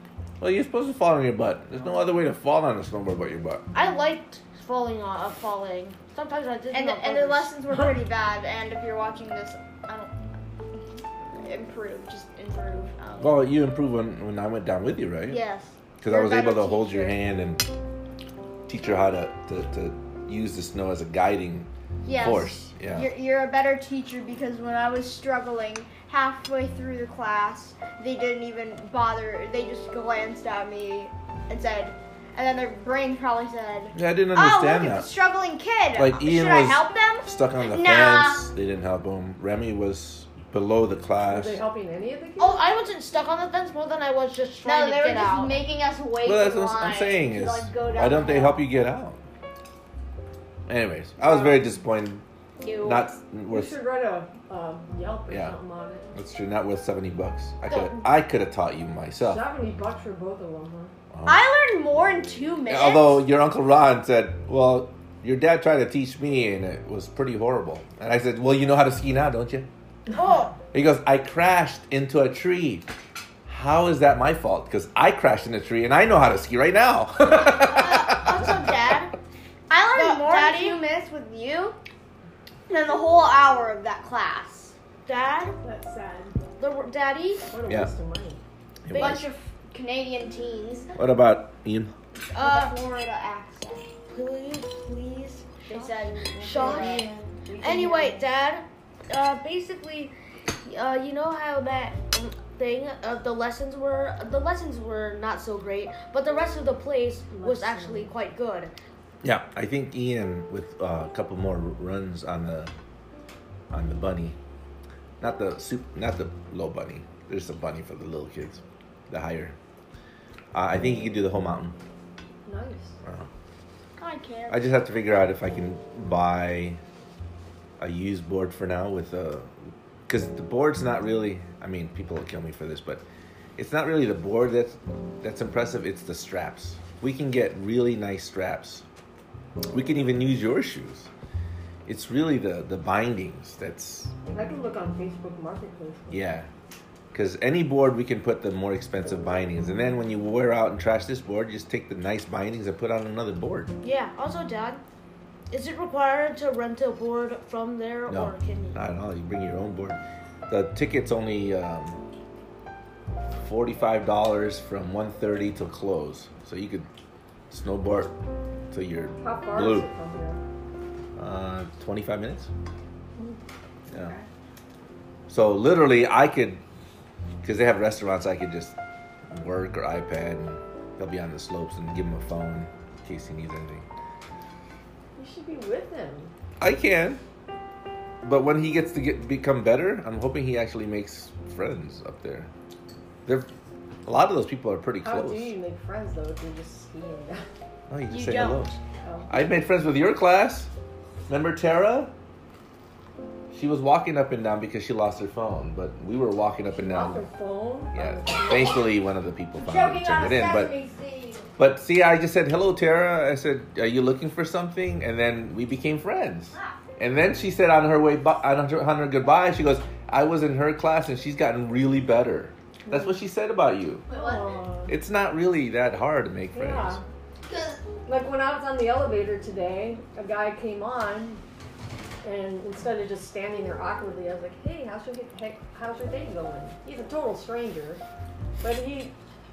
Well, you're supposed to fall on your butt. There's no other way to fall on a snowboard but your butt. I liked falling off, of falling. Sometimes I did. And it the, on and the purpose. lessons were pretty bad. And if you're watching this, I don't improve, just improve. Um, Well, you improved when, when I went down with you, right? yes. Because I was You're a able to better hold your teacher. hand and teach her how to, to, to use the snow as a guiding Yes. force. Yeah. You're, you're a better teacher because when I was struggling halfway through the class, they didn't even bother. They just glanced at me and said, and then their brain probably said, yeah, I didn't "Oh, look understand at the that. struggling kid. Like, Ian Should I was- help them?" Stuck on the Nah. fence. They didn't help him. Remy was below the Were class. they helping any of the kids? Oh, I wasn't stuck on the fence more than I was just No, trying they to were get just out. making us wait. Well, that's in what I'm line saying to, is, like, go why don't they down. help you get out? Anyways, I was very disappointed. You- Not You worth. should write a um, Yelp or Yeah. something on it. That's true. Not worth seventy bucks. I could I could have taught you myself. Um, Seventy bucks for both of them, huh? I learned more in two minutes. Although your uncle Ron said, "Well, your dad tried to teach me, and it was pretty horrible." And I said, "Well, you know how to ski now, don't you?" oh, He goes, "I crashed into a tree. How is that my fault? Because I crashed in a tree, and I know how to ski right now." also, Dad, I learned But, more Daddy- in two minutes with you than the whole hour of that class. Dad, That's sad. the daddy. What a Yeah. waste of money. A bunch of Canadian teens, What about Ian? uh, Florida accent. Please, please. They said, Shush. Anyway, Dad, uh, basically, uh, you know how that um, thing of the lessons were the lessons were not so great, but the rest of the place was actually quite good. Yeah, I think Ian with uh, a couple more r- runs on the on the bunny, not the soup, not the low bunny. There's a bunny for the little kids, the higher. Uh, I think he could do the whole mountain. Nice. I can't. I just have to figure out if I can buy a used board for now with a because the board's not really. I mean, people will kill me for this, but it's not really the board that's that's impressive. It's the straps. We can get really nice straps. We can even use your shoes. It's really the the bindings that's I can look on Facebook Marketplace. yeah. Because any board we can put the more expensive bindings, and then when you wear out and trash this board, just take the nice bindings and put on another board. Yeah. Also, Dad, is it required to rent a board from there, No, or can you? not at all. You bring your own board. The ticket's only um, forty-five dollars from 1.30 till close, so you could snowboard till you're How far Blue. is it from here? uh, twenty-five minutes. Mm, Yeah. So literally, I could, because they have restaurants, I could just work or iPad, and they'll be on the slopes and give him a phone in case he needs anything. You should be with them. I can. But when he gets to get become better, I'm hoping he actually makes friends up there. They're a lot of those people are pretty Oh, How close. do you make friends though if you're just skiing? Oh, you just You say don't. hello. oh. I made friends with your class. Remember Tara? She was walking up and down because she lost her phone, but we were walking up and Off your down. phone. Yeah. Thankfully, one of the people found it and turned it in. But but see, I just said hello, Tara. I said, "Are you looking for something?" And then we became friends. And then she said on her way bu- on her, on her goodbye, she goes, "I was in her class and she's gotten really better." That's what she said about you. Oh. It's not really that hard to make friends. Yeah. Like when I was on the elevator today, a guy came on, and instead of just standing there awkwardly, I was like, "Hey, how's your heck, how's your day going?" He's a total stranger, but he